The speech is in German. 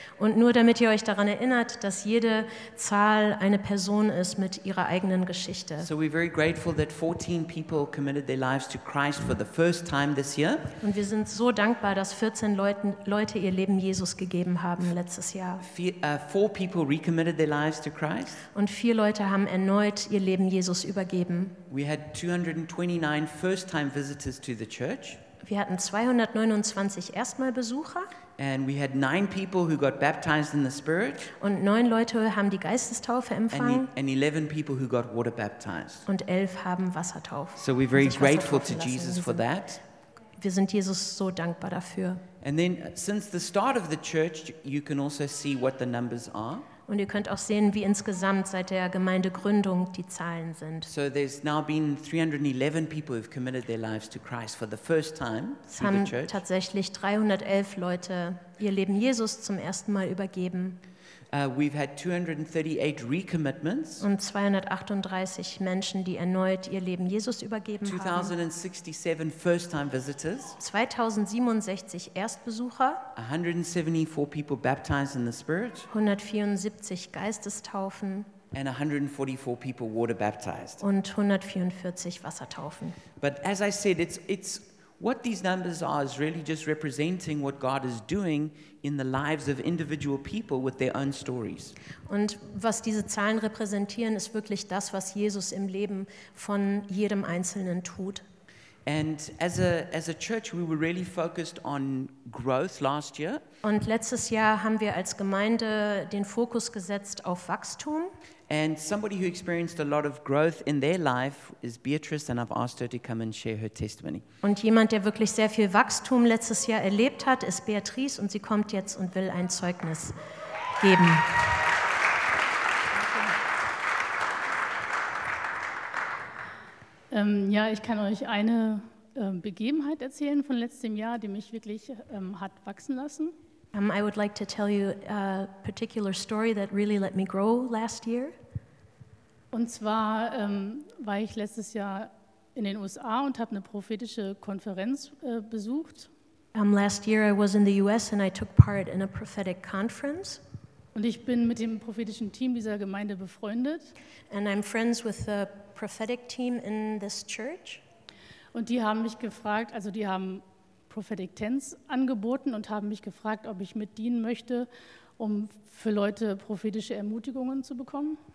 Und nur damit ihr euch daran erinnert, dass jede Zahl eine Person ist mit ihrer eigenen Geschichte. So we're very grateful that 14 people committed their lives to Christ for the first time this year. Und wir sind so dankbar, dass 14 Leuten, Leute ihr Leben Jesus gegeben haben letztes Jahr. Fe- uh, four people recommitted their lives to Christ. Und vier Leute haben erneut ihr Leben Jesus übergeben. We had 229 first time visitors to the church. Wir hatten 229 Erstmalbesucher And we had nine people who got baptized in the Spirit, und neun Leute haben die Geistestaufe empfangen e- and 11 people who got water baptized. und elf haben Wassertaufe. So we're very grateful to. Jesus for that. wir sind Jesus so dankbar dafür. And then, uh, since the start of the church, you can also see what the numbers are. Und ihr könnt auch sehen, wie insgesamt seit der Gemeindegründung die Zahlen sind. So there's now been 311 people who've committed their lives to Christ for the first time Es haben tatsächlich 311 Leute ihr Leben Jesus zum ersten Mal übergeben Uh, we've had 238 recommitments, und 238 Menschen, die erneut ihr Leben Jesus übergeben haben. 2,067 first-time visitors, 2067 Erstbesucher, 174 people baptized in the Spirit, 174 Geistestaufen and 144 people water baptized. und 144 Wassertaufen. But as I said, it's, it's what these numbers are is really just representing what God is doing in the lives of individual people with their own stories. Und was diese Zahlen repräsentieren, ist wirklich das, was Jesus im Leben von jedem Einzelnen tut. And as a, as a church, we were really focused on growth last year. Und letztes Jahr haben wir als Gemeinde den Fokus gesetzt auf Wachstum. And somebody who experienced a lot of growth in their life is Beatrice, and I've asked her to come and share her testimony. Und jemand, der wirklich sehr viel Wachstum letztes Jahr erlebt hat, ist Beatrice und sie kommt jetzt und will ein Zeugnis geben. Ähm, ja, ich kann euch eine ähm, Begebenheit erzählen von letztem Jahr, die mich wirklich ähm, hat wachsen lassen. Um, I would like to tell you a particular story that really let me grow last year. Und zwar ähm, war ich letztes Jahr in den USA und habe eine prophetische Konferenz äh, besucht. Um, last year I was in the US and I took part in a prophetic conference. Und ich bin mit dem prophetischen Team dieser Gemeinde befreundet. And I'm friends with the prophetic team in this church. Und die haben mich gefragt, also die haben Prophetic Tense angeboten und haben mich gefragt, ob ich mit dienen möchte, um für Leute prophetische Ermutigungen zu bekommen.